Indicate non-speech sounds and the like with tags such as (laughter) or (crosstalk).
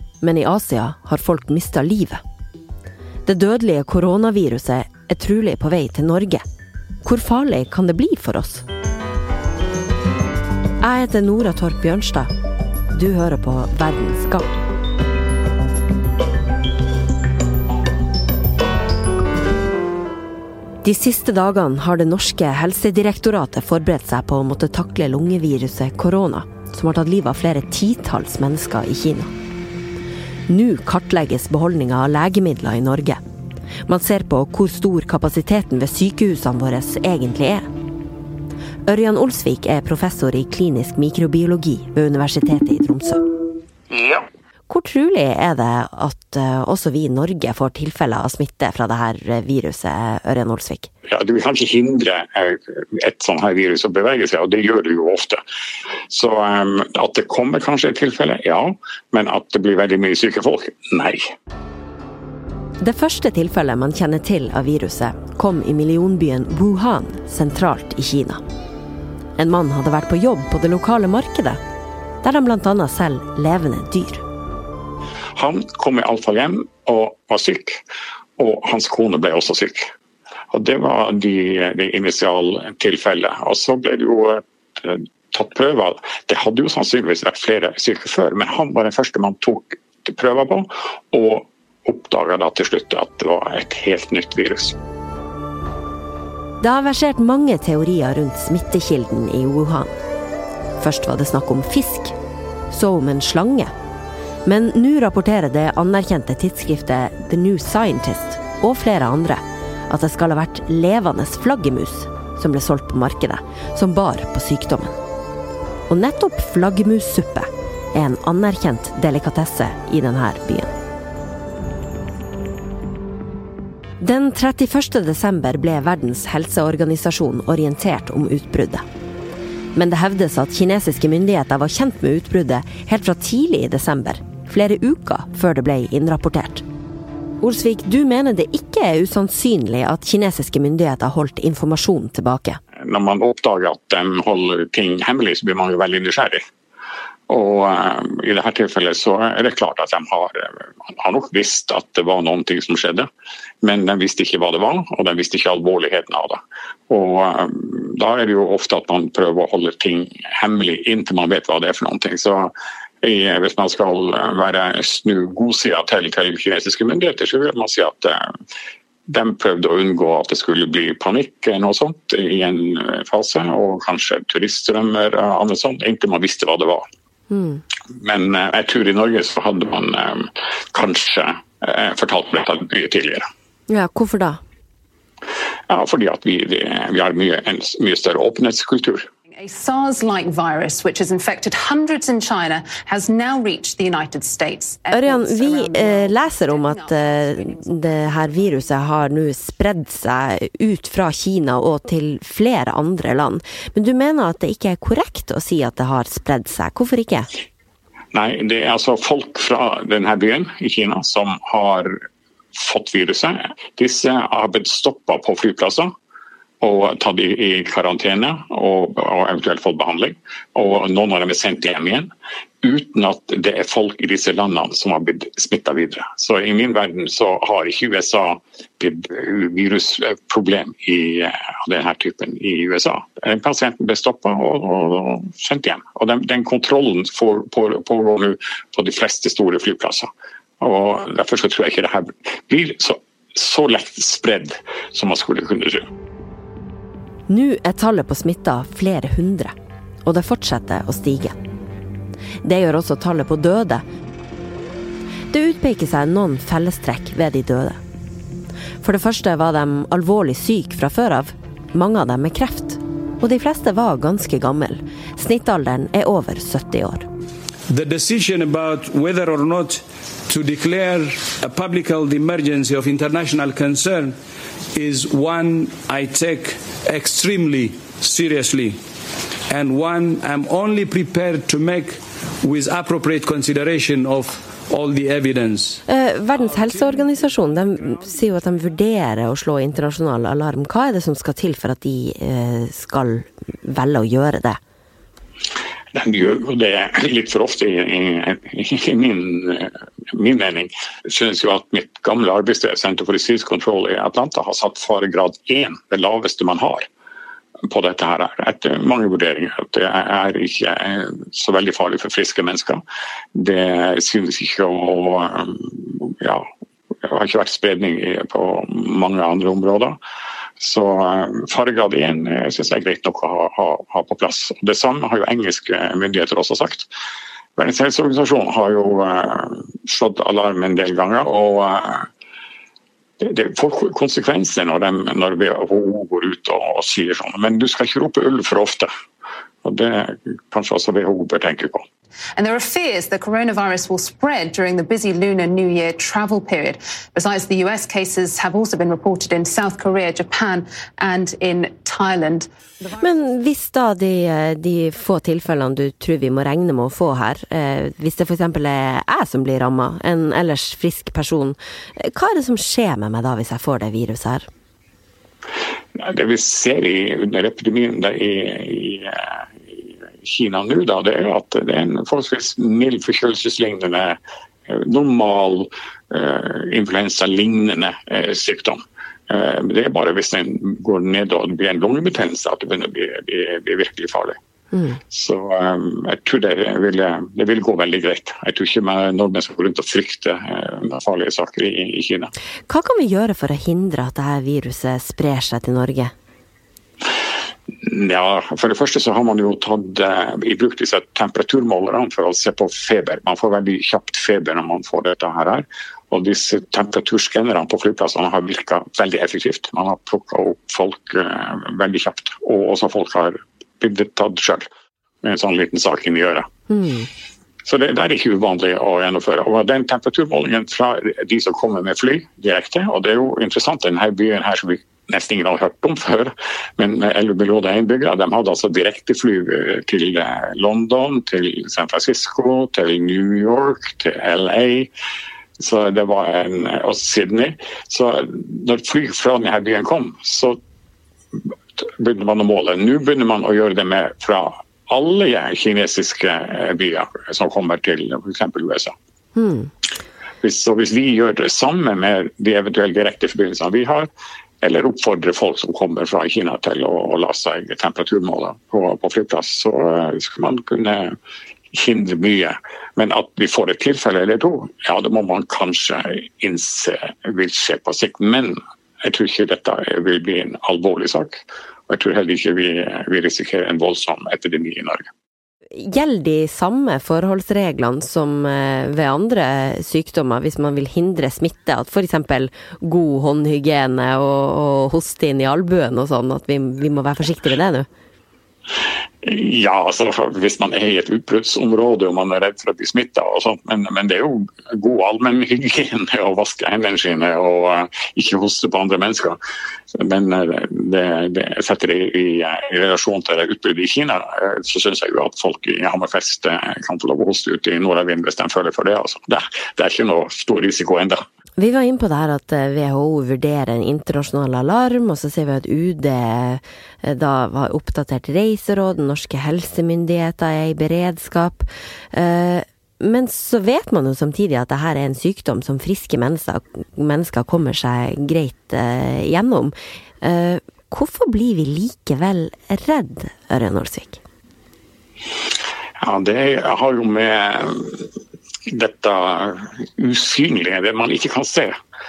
men i Asia har folk mista livet. Det dødelige koronaviruset er trolig på vei til Norge. Hvor farlig kan det bli for oss? Jeg heter Nora Torp Bjørnstad. Du hører på Verdens gang. De siste dagene har det norske helsedirektoratet forberedt seg på å måtte takle lungeviruset korona, som har tatt livet av flere titalls mennesker i Kina. Nå kartlegges beholdninga av legemidler i Norge. Man ser på hvor stor kapasiteten ved sykehusene våre egentlig er. Ørjan Olsvik er professor i klinisk mikrobiologi ved Universitetet i Tromsø. Ja. Hvor trolig er det at uh, også vi i Norge får tilfeller av smitte fra dette viruset, Ørjan Olsvik? Ja, Du kan ikke hindre eh, et sånt her virus å bevege seg, og det gjør det jo ofte. Så um, at det kommer kanskje et tilfelle, ja. Men at det blir veldig mye syke folk, nei. Det første tilfellet man kjenner til av viruset, kom i millionbyen Wuhan, sentralt i Kina. En mann hadde vært på jobb på det lokale markedet, der han bl.a. selger levende dyr. Han kom iallfall hjem og var syk, og hans kone ble også syk. Og Det var de, de initialtilfellet. Og så ble det jo eh, tatt prøver. Det hadde jo sannsynligvis vært flere syke før, men han var den første man tok prøver på, og oppdaga da til slutt at det var et helt nytt virus. Det har versert mange teorier rundt smittekilden i Wuhan. Først var det snakk om fisk, så om en slange men nå rapporterer det anerkjente tidsskriftet The New Scientist og flere andre at det skal ha vært levende flaggermus som ble solgt på markedet, som bar på sykdommen. Og nettopp flaggermussuppe er en anerkjent delikatesse i denne byen. Den 31. desember ble Verdens helseorganisasjon orientert om utbruddet. Men det hevdes at kinesiske myndigheter var kjent med utbruddet helt fra tidlig i desember flere uker før det ble innrapportert. Olsvik, du mener det ikke er usannsynlig at kinesiske myndigheter holdt informasjon tilbake? Når man oppdager at de holder ting hemmelig, så blir man jo veldig nysgjerrig. Og uh, I dette tilfellet så er det klart at de har, har, nok visst at det var noen ting som skjedde, men de visste ikke hva det var, og de visste ikke alvorligheten av det. Og uh, Da er det jo ofte at man prøver å holde ting hemmelig inntil man vet hva det er for noen ting. Så hvis man skal eh, være snu godsida til, til kinesiske myndigheter, så vil man si at eh, de prøvde å unngå at det skulle bli panikk noe sånt i en eh, fase, og kanskje turiststrømmer og annet sånt, inntil man visste hva det var. Mm. Men jeg tror i Norge så hadde man kanskje fortalt dette mye tidligere. Ja, Hvorfor da? Ja, Fordi at vi, vi har mye, en mye større åpenhetskultur. A SARS-like virus which has infected hundreds in China has now reached the United States. Ørjan, vi eh, leser om at eh, det her viruset har nå spredd seg ut fra Kina og til flere andre land. Men du mener at det ikke er korrekt å si at det har spredd seg. Hvorfor ikke? Nei, det er altså folk fra denne byen i Kina som har fått viruset. Disse har blitt stoppa på flyplasser og tatt i, i karantene og, og, eventuelt fått behandling. Og noen av dem er sendt hjem igjen. Uten at det er folk i disse landene som har blitt smitta videre. Så i min verden så har ikke USA virusproblem i, denne typen i USA. Pasienten ble stoppa og, og, og, sendt hjem. Og den, den kontrollen pågår nå på de fleste store flyplasser. Og Derfor så tror jeg ikke det her blir så, så lett spredd som man skulle kunne tro. Nå er tallet på smitta flere hundre, og det fortsetter å stige. Det gjør også tallet på døde. Det utpeker seg noen fellestrekk ved de døde. For det første var de alvorlig syke fra før av, mange av dem med kreft. Og de fleste var ganske gamle. Snittalderen er over 70 år. The decision about whether or not to declare a public health emergency of international concern is one I take extremely seriously and one I'm only prepared to make with appropriate consideration of. Eh, Verdens helseorganisasjon de sier jo at de vurderer å slå internasjonal alarm. Hva er det som skal til for at de eh, skal velge å gjøre det? De gjør jo det litt for ofte, i, i, i min, min, mening. Synes jo at mitt gamle arbeidssted, Center for Disease Control i Atlanta, har satt faregrad 1, det laveste man har på dette her, etter mange vurderinger. At det er ikke så veldig farlig for friske mennesker. Det synes ikke å ja, det har ikke vært spredning på mange andre områder. Så eh, faregrad 1 eh, syns jeg er greit nok å ha, ha, ha, på plass. Det samme har jo engelske myndigheter også sagt. Verdens helseorganisasjon har jo uh, slått alarm en del ganger. og det får konsekvenser når, de, når WHO går ut og, og sier sånn. Men du skal ikke rope ulv for ofte. Og Det kanskje også WHO bør tenke på. And there are fears the coronavirus will spread during the busy Lunar New Year travel period. Besides, the US cases have also been reported in South Korea, Japan and in Thailand. Men hvis da de, de, få tilfellene du tror vi må regne med å få her, eh, hvis det f.eks. er jeg som blir ramma, en ellers frisk person, eh, hva er det som skjer med meg da hvis jeg får det viruset her? Det vi ser i, under epidemien det er i, i Kina nå, da, det er at det er en forholdsvis mild forkjølelseslignende, eh, normal uh, influensalignende uh, sykdom. Uh, det er bare hvis den går ned og det blir en lungebetennelse at det begynner å bli, bli, bli virkelig farlig. Mm. Så um, jeg tror det vil, det vil, gå veldig greit. Jeg tror ikke nordmenn skal gå rundt og frykte uh, farlige saker i, i, Kina. Hva kan vi gjøre for å hindre at dette viruset sprer seg til Norge? Ja, For det første så har man jo tatt uh, i bruk disse temperaturmålerne for å se på feber. Man får veldig kjapt feber når man får dette her. Og disse temperaturskannerne på flyplassene har virka veldig effektivt. Man har plukka opp folk uh, veldig kjapt. Og også folk har blitt tatt sjøl med en sånn liten sak inni øret. Mm. Så det, det, er ikke uvanlig å gjennomføre. Og Den temperaturmålingen fra de som kommer med fly direkte, og det er jo interessant, denne byen her som vi nesten ingen har hørt om før, men med 11 millioner innbyggere, de hadde altså direktefly til London, til San Francisco, til New York, til LA. Så det var en, og Sydney. Så når fly fra denne byen kom, så begynner man å måle. Nå begynner man å gjøre det med fra alle kinesiske eh, byer som kommer til f.eks. USA. Hmm. Hvis, så hvis vi gjør det samme med de eventuelle direkteforbindelsene vi har, eller oppfordre folk som kommer fra Kina til å, å la seg temperaturmåle på, på flyplass, så uh, skal man kunne hindre mye. Men at vi får et tilfelle eller to, ja, det må man kanskje innse vil skje på sikt. Men jeg tror ikke dette vil bli en alvorlig sak. Og jeg tror heller ikke vi, vi risikerer en voldsom epidemi i Norge. Gjelder de samme forholdsreglene som eh, ved andre sykdommer, hvis man vil hindre smitte? At f.eks. god håndhygiene og, og hoste inn i albuen og sånn, at vi, vi må være forsiktige med det nå? Ja, altså hvis man er i et utbruddsområde og man er redd for å bli smitta men, men, det er jo god allmennhygiene (laughs) å vaske hendene sine og uh, ikke hoste på andre mennesker. Men uh, det, det setter det i, i, relasjon til utbruddet i Kina, uh, så syns jeg jo at folk i Hammerfest kan få lov å hoste ut i nordavind hvis de føler for det. Altså. Det, det er ikke noe stor risiko ennå. Vi var inne på det her at WHO eh, vurderer en internasjonal alarm, og så ser vi at UD eh, da har oppdatert reiseråd, norske helsemyndigheter er i beredskap. Eh, men så vet man jo samtidig at dette er en sykdom som friske mennesker, mennesker kommer seg greit gjennom. Hvorfor blir vi likevel redd, Ørjan Olsvik? Ja, det har jo med dette usynlige, det man ikke kan se,